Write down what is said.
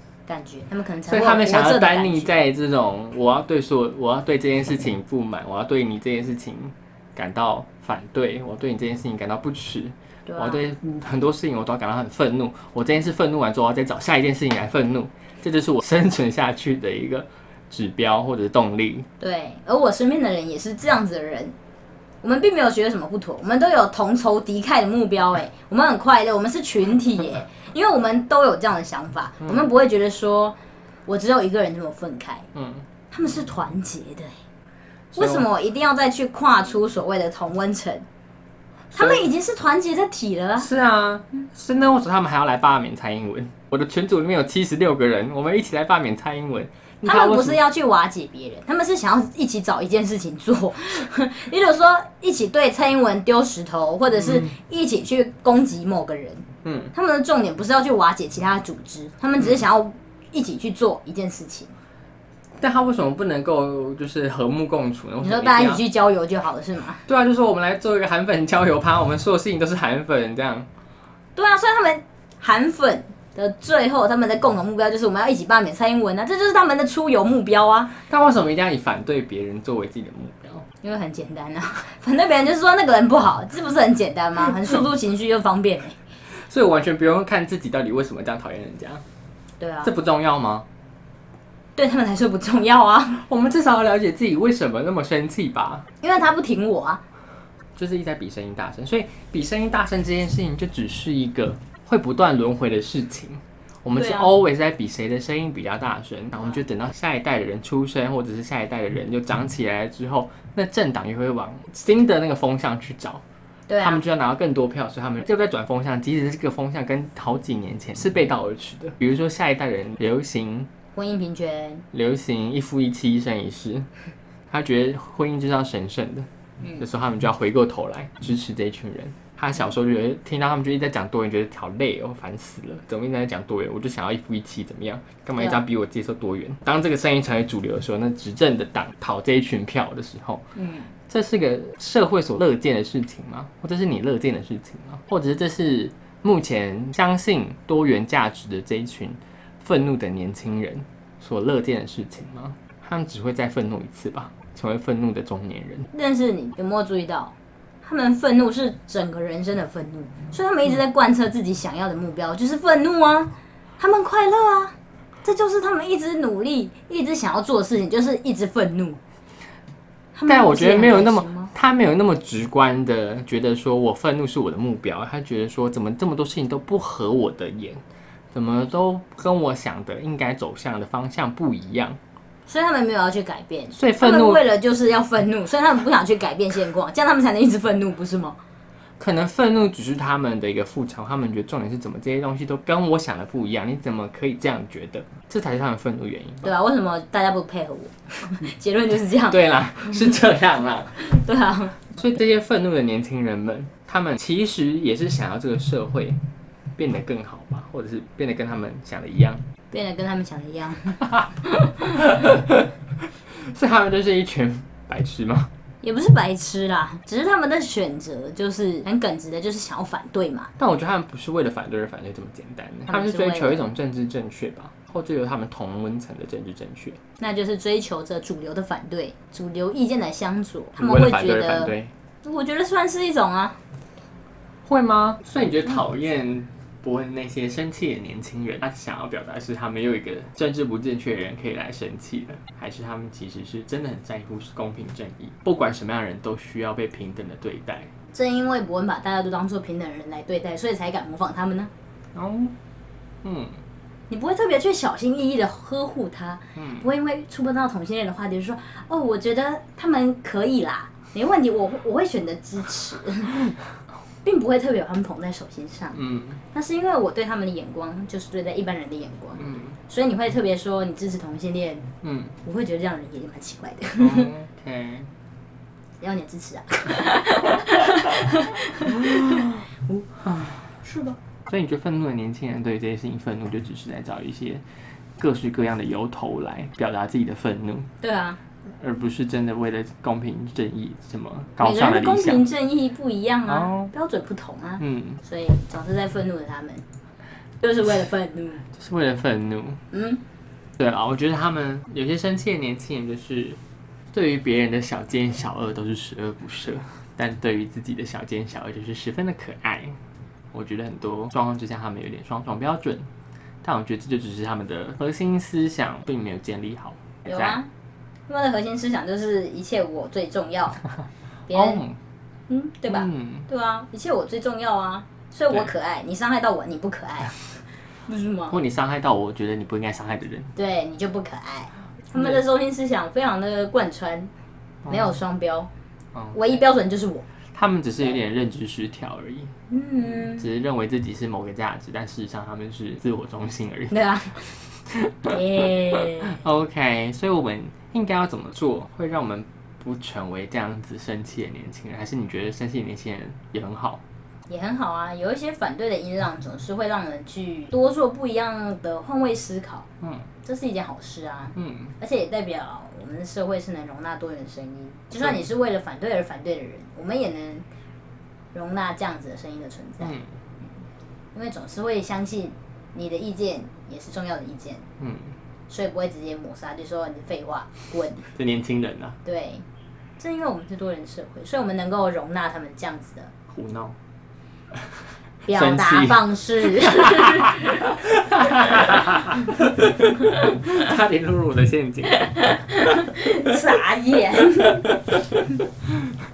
感觉，他们可能所才会以有他们想活着要的感丹尼觉啊在哦这种我要对所有我要对这件事情不满，我要对你这件事情感到反对，我对你这件事情感到不耻，对我啊，对很多事情我都要感到很愤怒。我这件事愤怒完之后，我要再找下一件事情来愤怒，这就是我生存下去的一个指标或者是动力。对，而我身边的人也是这样子的人。我们并没有觉得什么不妥，我们都有同仇敌忾的目标、 哎，我们很快乐，我们是群体、嗯哎，因为我们都有这样的想法，我们不会觉得说我只有一个人这么愤慨，嗯，他们是团结的、哎所为以我什么一定要再去跨出所谓的同温层？他所以们已经是团结的体了啊，是啊，是那为什么他们还要来罢免蔡英文？我的群组里面有七十六个人，我们一起来罢免蔡英文。你他看们为不什么是要去瓦解别人，他们是想要一起找一件事情做。 例如说，一起对蔡英文丢石头，或者是一起去攻击某个人。嗯，他们的重点不是要去瓦解其他的组织，他们只是想要一起去做一件事情。嗯但他为什么不能够就是和睦共处呢？你为什说么大家定一要起去郊游就好了，是吗？对啊，就说我们来做一个韩粉交友趴，我们所有事情都是韩粉这样。对啊，所以他们韩粉的最后他们的共同目标就是我们要一起罢免蔡英文啊，这就是他们的出游目标啊。但为什么一定要以反对别人作为自己的目标？因为很简单啊，反对别人就是说那个人不好，这不是很简单吗？很诉诸情绪又方便、欸。所以我完全不用看自己到底为什么这样讨厌人家，对啊这，不重要吗？对他们来说不重要啊，我们至少要了解自己为什么那么生气吧。 因为他不挺我啊。就是一直在比声音大声，所以比声音大声这件事情就只是一个会不断轮回的事情。我们是对啊 always 在比谁的声音比较大声，然后我们就等到下一代的人出生，或者是下一代的人就长起来之后，那政党也会往新的那个风向去找。对他啊们，就要拿到更多票，所以他们就在转风向。即使这个风向跟好几年前是背道而驰的，比如说下一代人流行婚姻平权，流行一夫一妻一生一世，他觉得婚姻就是要神圣的，这时候他们就要回过头来支持这一群人。他小时候就觉得哎听到他们就一直在讲多元，觉得好累哦，烦死了，怎么一直在讲多元？我就想要一夫一妻，怎么样？干嘛一直要逼我接受多元？当这个声音成为主流的时候，那执政的党讨这一群票的时候，嗯，这是个社会所乐见的事情吗？或者是你乐见的事情吗？或者是这是目前相信多元价值的这一群愤怒的年轻人所乐见的事情吗？他们只会再愤怒一次吧，成为愤怒的中年人。但是你有没有注意到，他们愤怒是整个人生的愤怒，所以他们一直在贯彻自己想要的目标，就是愤怒啊，他们快乐啊，这就是他们一直努力、一直想要做的事情，就是一直愤怒。他们但我觉得没有那不是也很开心么吗，他没有那么直观的觉得说我愤怒是我的目标，他觉得说怎么这么多事情都不合我的眼，怎么都跟我想的应该走向的方向不一样。所以他们没有要去改变，所以他愤们怒为了就是要愤怒，所以他们不想去改变现况，这样他们才能一直愤怒，不是吗？可能愤怒只是他们的一个复仇，他们觉得重点是怎么这些东西都跟我想的不一样，你怎么可以这样觉得？这才是他们愤怒原因。对啊，为什么大家不配合我？ 结论就是这样。对啦，是这样啦。对啊，所以这些愤怒的年轻人们，他们其实也是想要这个社会变得更好吧，或者是变得跟他们想的一样。变得跟他们想的一样， 所以他们就是一群白痴吗？ 也不是白痴啦，只是他们的选择就是很耿直的，就是想要反对嘛。但我觉得他们不是为了反对而反对这么简单的，他他们们是是为追了求一种政治正确吧，或追求他们同温层的政治正确。那就是追求着主流的反对，主流意见的相左，他们为了会反觉对而反得，对，我觉得算是一种啊，会吗？所以你觉得讨厌伯恩那些生气的年轻人，他想要表达是他们有一个政治不正确的人可以来生气的，还是他们其实是真的很在乎是公平正义，不管什么样的人都需要被平等的对待？正因为伯恩把大家都当做平等人来对待，所以才敢模仿他们呢。哦，嗯，你不会特别去小心翼翼的呵护他，嗯不会因为触碰到同性恋的话题就说，哦，我觉得他们可以啦，没问题，我我会选择支持， 并不会特别把他们捧在手心上。嗯那是因为我对他们的眼光就是对待一般人的眼光，嗯所以你会特别说你支持同性恋，嗯我会觉得这样的人也蛮奇怪的， ，OK，要你的支持啊，是吧？所以你觉得愤怒的年轻人对这些事情愤怒，就只是来找一些各式各样的由头来表达自己的愤怒，对啊，而不是真的为了公平正义什么高每个尚的人的理公想平。正义不一样啊，哦标准不同啊，嗯，所以总是在愤怒的他们，就是为了愤 怒，就是为了愤怒。嗯，对啊，我觉得他们有些生气的年轻人，就是对于别人的小奸小恶都是十恶不赦，但对于自己的小奸小恶就是十分的可爱。我觉得很多状况之下，他们有点双重标准，但我觉得这就只是他们的核心思想并没有建立好。有啊，他们的核心思想就是一切我最 重要，在，别人哦，嗯，对吧？嗯，对啊，一切我最重要啊，所以我对可爱，你伤害到我，你不可爱， 不是吗如？果你伤害到我觉得你不应该伤害的人，对你就不可爱。他们的中心思想非常的贯穿，没有双标，哦唯一标准就是我。他们只是有点认知失调而已，嗯，只是认为自己是某个价值，但事实上他们是自我中心而已。对啊， 耶， OK，所以我们应该要怎么做，会让我们不成为这样子生气的年轻人？还是你觉得生气的年轻人也很好？也很好啊。有一些反对的音浪总是会让人去多做不一样的换位思考，嗯这是一件好事啊。嗯，而且也代表我们的社会是能容纳多元声音，就算你是为了反对而反对的人，我们也能容纳这样子的声音的存在，嗯因为总是会相信你的意见也是重要的意见，嗯，所以不会直接抹杀，就说你废话，滚。这年轻人啊，对，正因为我们是多元社会，所以我们能够容纳他们这样子的胡闹。表生达气方式。差点落入我的陷 阱。傻眼。